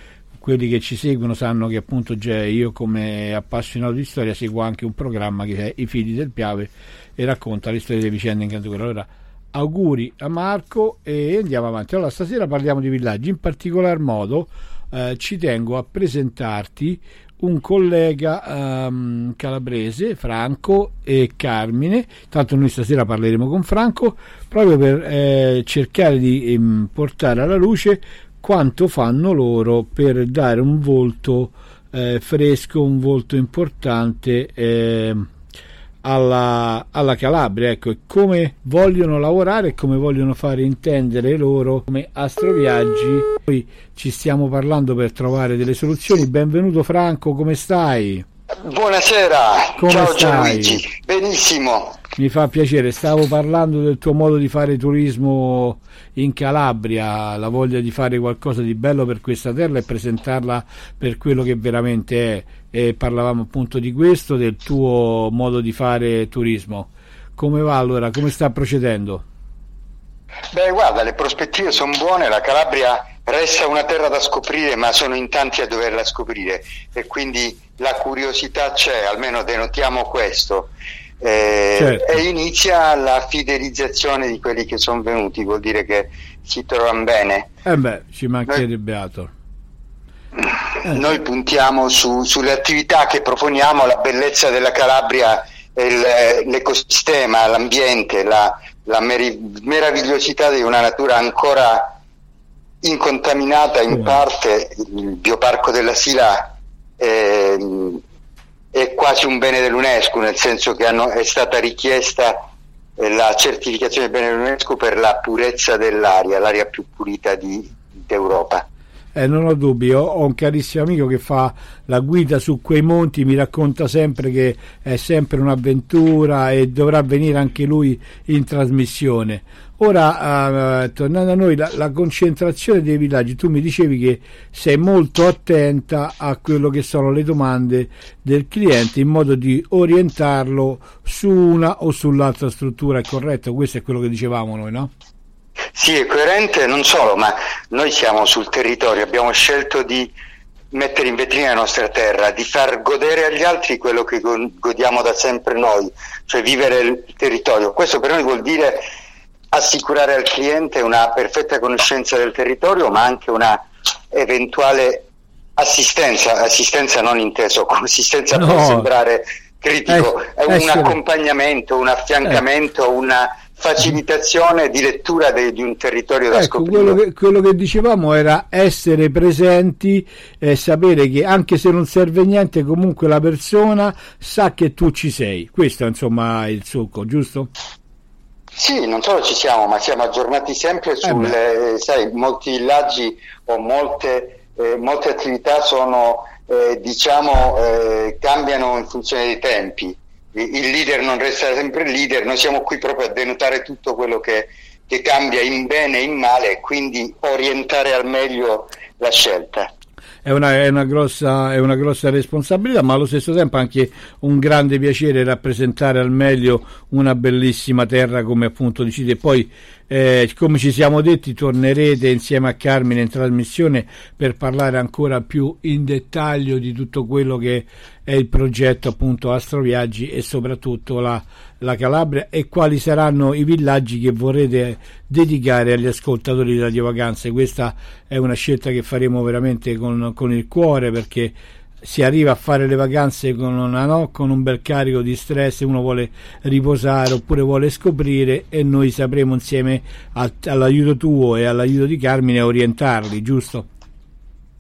quelli che ci seguono sanno che appunto già io come appassionato di storia seguo anche un programma che è I figli del Piave e racconta le storie delle vicende in Cantucura allora auguri a Marco e andiamo avanti. Allora stasera parliamo di villaggi. In particolar modo eh, ci tengo a presentarti un collega um, calabrese, Franco e Carmine. Tanto noi stasera parleremo con Franco proprio per eh, cercare di um, portare alla luce quanto fanno loro per dare un volto eh, fresco, un volto importante eh, alla, alla, Calabria, ecco, e come vogliono lavorare e come vogliono fare intendere loro come astroviaggi. Poi ci stiamo parlando per trovare delle soluzioni. Benvenuto Franco, come stai? Buonasera, Come ciao stai? Gianluigi, benissimo. Mi fa piacere, stavo parlando del tuo modo di fare turismo in Calabria, la voglia di fare qualcosa di bello per questa terra e presentarla per quello che veramente è. E parlavamo appunto di questo, del tuo modo di fare turismo. Come va allora? Come sta procedendo? Beh, guarda, le prospettive sono buone, la Calabria resta una terra da scoprire, ma sono in tanti a doverla scoprire e quindi la curiosità c'è, almeno denotiamo questo. Eh, Certo. E inizia la fidelizzazione di quelli che sono venuti, vuol dire che si trovano bene. Eh beh, ci mancherebbe altro. Eh. Noi puntiamo su- sulle attività che proponiamo, la bellezza della Calabria, il- l'ecosistema, l'ambiente, la, la meri- meravigliosità di una natura ancora incontaminata in Come? parte, il bioparco della Sila ehm, è quasi un bene dell'UNESCO, nel senso che hanno- è stata richiesta eh, la certificazione del bene dell'UNESCO per la purezza dell'aria, l'aria più pulita di- d'Europa. Eh, non ho dubbi, ho, ho un carissimo amico che fa la guida su quei monti, mi racconta sempre che è sempre un'avventura e dovrà venire anche lui in trasmissione. Ora, eh, tornando a noi, la, la concentrazione dei villaggi, tu mi dicevi che sei molto attenta a quello che sono le domande del cliente in modo di orientarlo su una o sull'altra struttura, è corretto? Questo è quello che dicevamo noi, no? Sì, è coerente non solo, ma noi siamo sul territorio, abbiamo scelto di mettere in vetrina la nostra terra, di far godere agli altri quello che go- godiamo da sempre noi, cioè vivere il territorio. Questo per noi vuol dire assicurare al cliente una perfetta conoscenza del territorio, ma anche una eventuale assistenza, assistenza non inteso come assistenza No. può sembrare critico, Eh, è un essere- accompagnamento, un affiancamento, una facilitazione di lettura de- di un territorio da Ecco, scoprire. quello che, quello che dicevamo era essere presenti e sapere che anche se non serve niente, comunque la persona sa che tu ci sei. Questo è insomma il succo, giusto? Sì, non solo ci siamo, ma siamo aggiornati sempre sulle, sai, molti villaggi o molte, eh, molte attività sono, eh, diciamo, eh, cambiano in funzione dei tempi. Il leader non resta sempre il leader, noi siamo qui proprio a denotare tutto quello che, che cambia in bene e in male e quindi orientare al meglio la scelta. È una, è una grossa, è una grossa responsabilità, ma allo stesso tempo anche un grande piacere rappresentare al meglio una bellissima terra come appunto dicite. Poi, eh, come ci siamo detti, tornerete insieme a Carmine in trasmissione per parlare ancora più in dettaglio di tutto quello che è il progetto appunto Astroviaggi e soprattutto la, la Calabria e quali saranno i villaggi che vorrete dedicare agli ascoltatori di Radio Vacanze. Questa è una scelta che faremo veramente con, con il cuore perché si arriva a fare le vacanze con, una, no? con un bel carico di stress, uno vuole riposare oppure vuole scoprire e noi sapremo insieme a- all'aiuto tuo e all'aiuto di Carmine orientarli, giusto?